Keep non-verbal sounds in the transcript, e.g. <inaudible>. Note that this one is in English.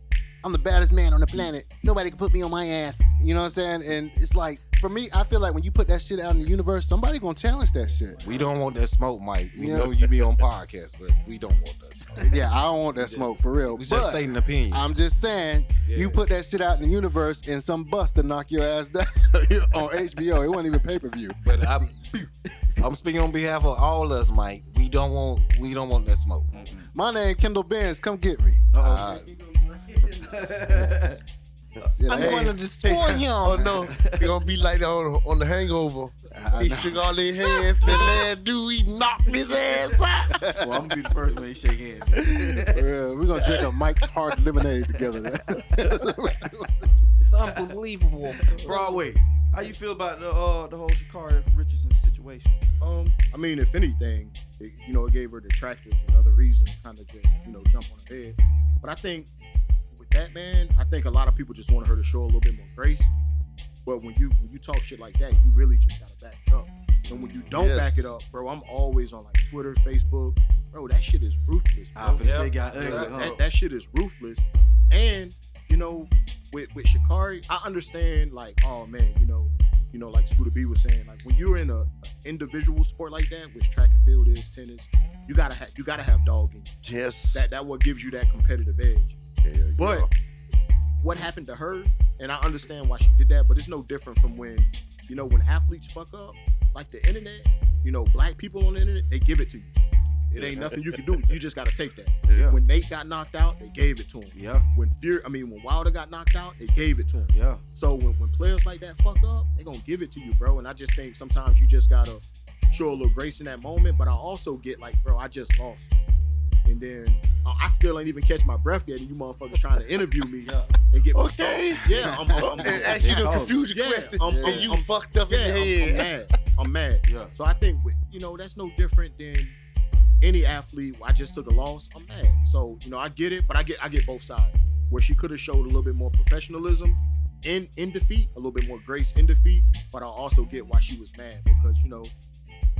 "I'm the baddest man on the planet. Nobody can put me on my ass." You know what I'm saying? And it's like, for me, I feel like when you put that shit out in the universe, somebody gonna challenge that shit. We don't want that smoke, Mike. We Yeah. know you be on podcast, but we don't want that smoke. Yeah, I don't want that smoke for real. We just but stating opinion. I'm just saying, Yeah. you put that shit out in the universe, and some bus to knock your ass down <laughs> on HBO. It wasn't even pay per view. but I'm, I'm speaking on behalf of all us, Mike. We don't want we don't want that smoke. My name Kendall Benz. Come get me. Uh-huh. Uh, Shit, I I'm ain't- going to destroy him. Oh no, he gonna be like that on, on the Hangover. I He know. shook all his hands. The last dude, he knocked his ass out. Well, I'm gonna be the first one to shake hands. For real. We're gonna drink a Mike's Hard Lemonade together. it's unbelievable. <laughs> Broadway. How you feel about the uh the whole Shakari Richardson situation? Um, I mean, if anything, it, you know, it gave her detractors another reason to kind of just, you know, jump on her head. But I think with that man, I think a lot of people just wanted her to show a little bit more grace. But when you when you talk shit like that, you really just gotta back it up. And when you don't Yes. back it up, bro, I'm always on like Twitter, Facebook, bro. That shit is ruthless. Bro. Ah, for they got ugly. That, huh? that, that shit is ruthless. And you know, with with Shikari, I understand like, oh man, you know, you know, like Scooter B was saying, like when you're in a, a individual sport like that, which track and field is, tennis, you gotta have you gotta have dog in you. Yes. That that what gives you that competitive edge. Hell yeah. But what happened to her, and I understand why she did that, but it's no different from when, you know, when athletes fuck up, like the internet, you know, black people on the internet, they give it to you. It ain't nothing you can do. You just gotta take that. Yeah. When Nate got knocked out, they gave it to him. Yeah. When Fury, I mean, when Wilder got knocked out, they gave it to him. Yeah. So when, when players like that fuck up, they gonna give it to you, bro. And I just think sometimes you just gotta show a little grace in that moment. But I also get like, bro, I just lost, and then uh, I still ain't even catch my breath yet, and you motherfuckers trying to interview me Yeah. and get my Okay. yeah, I'm, I'm, I'm, <laughs> And ask you the I'm- confusion yeah, question, Um, I'm- I'm- and you I'm- fucked up yeah, in the I'm, I'm head. mad. I'm mad. Yeah. So I think with- you know that's no different than any athlete. I just took a loss. I'm mad. So you know I get it, but I get I get both sides. Where she could have showed a little bit more professionalism in in defeat, a little bit more grace in defeat, but I also get why she was mad because you know